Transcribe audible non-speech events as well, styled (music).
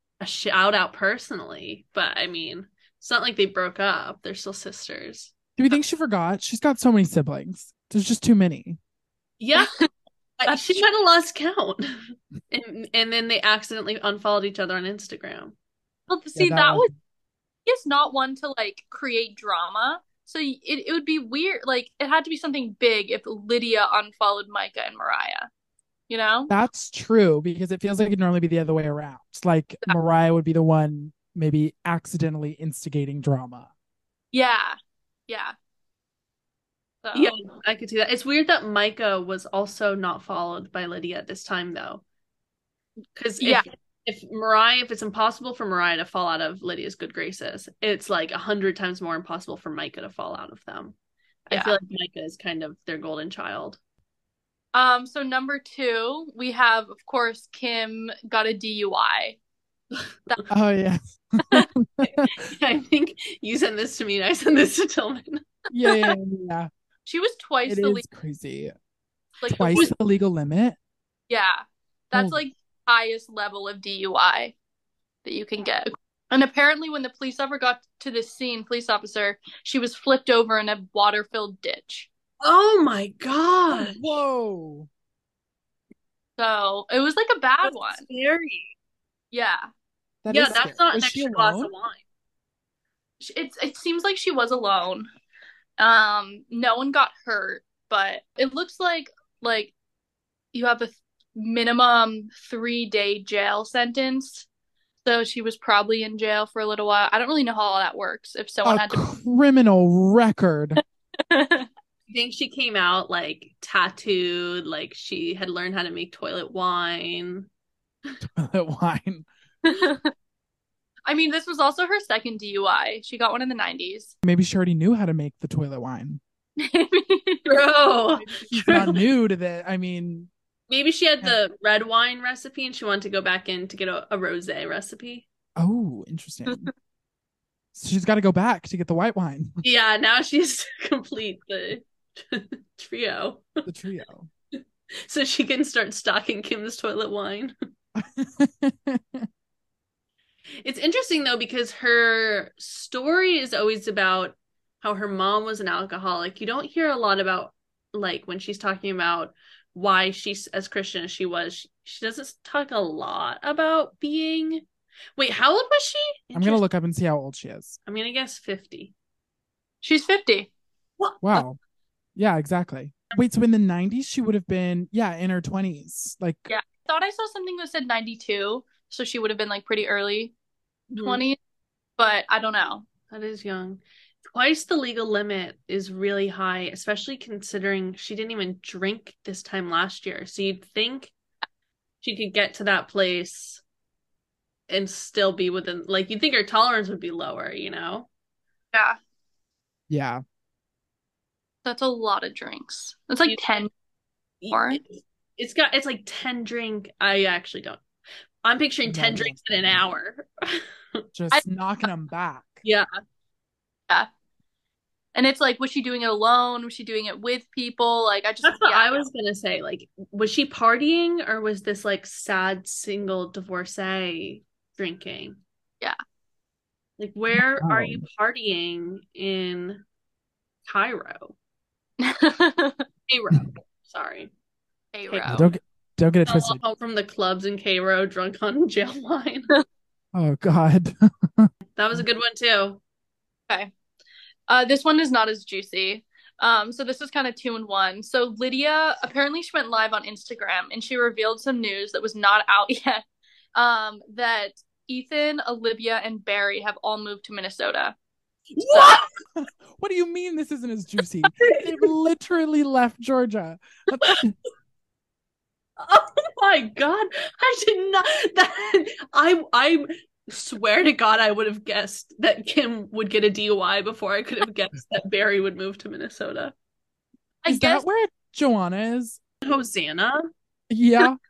a shout out personally, but I mean, it's not like they broke up. They're still sisters. do we think she forgot? She's got so many siblings. There's just too many. Yeah. I- That's she kind of lost count. (laughs) And and then they accidentally unfollowed each other on Instagram. Well, Yeah, see, that, was he is not one to like create drama. So y- it, it would be weird. Like it had to be something big if Lydia unfollowed Micah and Mariah. You know? That's true because it feels like it'd normally be the other way around. It's Like Mariah would be the one maybe accidentally instigating (laughs) drama. Yeah. Yeah. So, Yeah, I could see that. It's weird that Micah was also not followed by Lydia this time, though. Because if, Yeah. if Mariah, if it's impossible for Mariah to fall out of Lydia's good graces, it's like a hundred times more impossible for Micah to fall out of them. I Yeah. feel like Micah is kind of their golden child. (laughs) Um, so number two, we have, of course, Kim got a DUI. Oh yeah, I think you sent this to me and I sent this to Tillman. yeah, yeah, yeah, (laughs) yeah. She was twice It the lead. is (laughs) crazy. Like, Twice the legal (sighs) limit. yeah, that's Oh. like highest level of DUI that you can get. And apparently, when the police officer got to the scene, police officer, she was flipped over in a water-filled ditch. Oh my God. (laughs) Whoa. So it was like a bad one. Scary. Yeah, That yeah, is that's scary. not an Was she extra glass alone? of wine. She- it's it seems like she was alone. Um, no one got hurt, but it looks like like you have a th- minimum three day jail sentence. So she was probably in jail for a little while. I don't really know how all that works. If someone a had to criminal record. (laughs) (laughs) I think she came out like tattooed, like she had learned how to make toilet wine. wine. (laughs) I mean, this was also her second DUI. She got one in the 90s. Maybe she already knew how to make the toilet wine. Bro, She's not new to that. I mean, maybe she had the red wine recipe and she wanted to go back in to get a, a rosé recipe. oh, interesting. So she's got to go back to get the white wine, Yeah, now she's (laughs) to complete the (laughs) trio, the trio. (laughs) so she can start stocking Kim's toilet wine. (laughs) It's interesting though because her story is always about how her mom was an alcoholic. You don't hear a lot about like when she's talking about why she's as Christian as she was. She, she doesn't talk a lot about being. Wait, how old was she? I'm gonna look up and see how old she is. I'm gonna guess fifty. (laughs) She's 50. Wow. Yeah, exactly. Wait, so in the 90s she would have been yeah in her 20s, like Yeah. Thought I saw something that said 92, so she would have been like pretty early Mm-hmm. 20, but I don't know. That is young. Twice the legal limit is really high, especially considering she didn't even drink this time last year. So you'd think she could get to that place and still be within, like, you'd think her tolerance would be lower, you know? Yeah. yeah. That's a lot of drinks. That's like You- 10 more. It's got, it's like 10 drink. I actually don't. I'm picturing No, 10 no. drinks in an hour. (laughs) Just knocking them back. Yeah. And it's like, was she doing it alone? Was she doing it with people? Like, I just, That's what yeah. I was gonna say. Like, was she partying or was this like sad single divorcee drinking? Yeah. Like, where are Wow. you partying in Cairo? (laughs) Cairo. Sorry. Cairo. Don't get don't get it Fell twisted. home from the clubs in Cairo, drunk on (laughs) jail wine. Oh God. (laughs) That was a good one too. Uh, this one is not as juicy. Um, so this is kind of two and one. So Lydia apparently she went live on Instagram and she revealed some news that was not out (laughs) yet. um, that Ethan, Olivia, and Barry have all moved to Minnesota. What? what do you mean this isn't as (laughs) juicy? They've literally left Georgia. Oh my god. I did not that I I swear to god I would have guessed that Kim would get a DUI before I could have guessed that Barry would move to Minnesota. I Is guess that where Joanna is? Hosanna. (laughs) Yeah.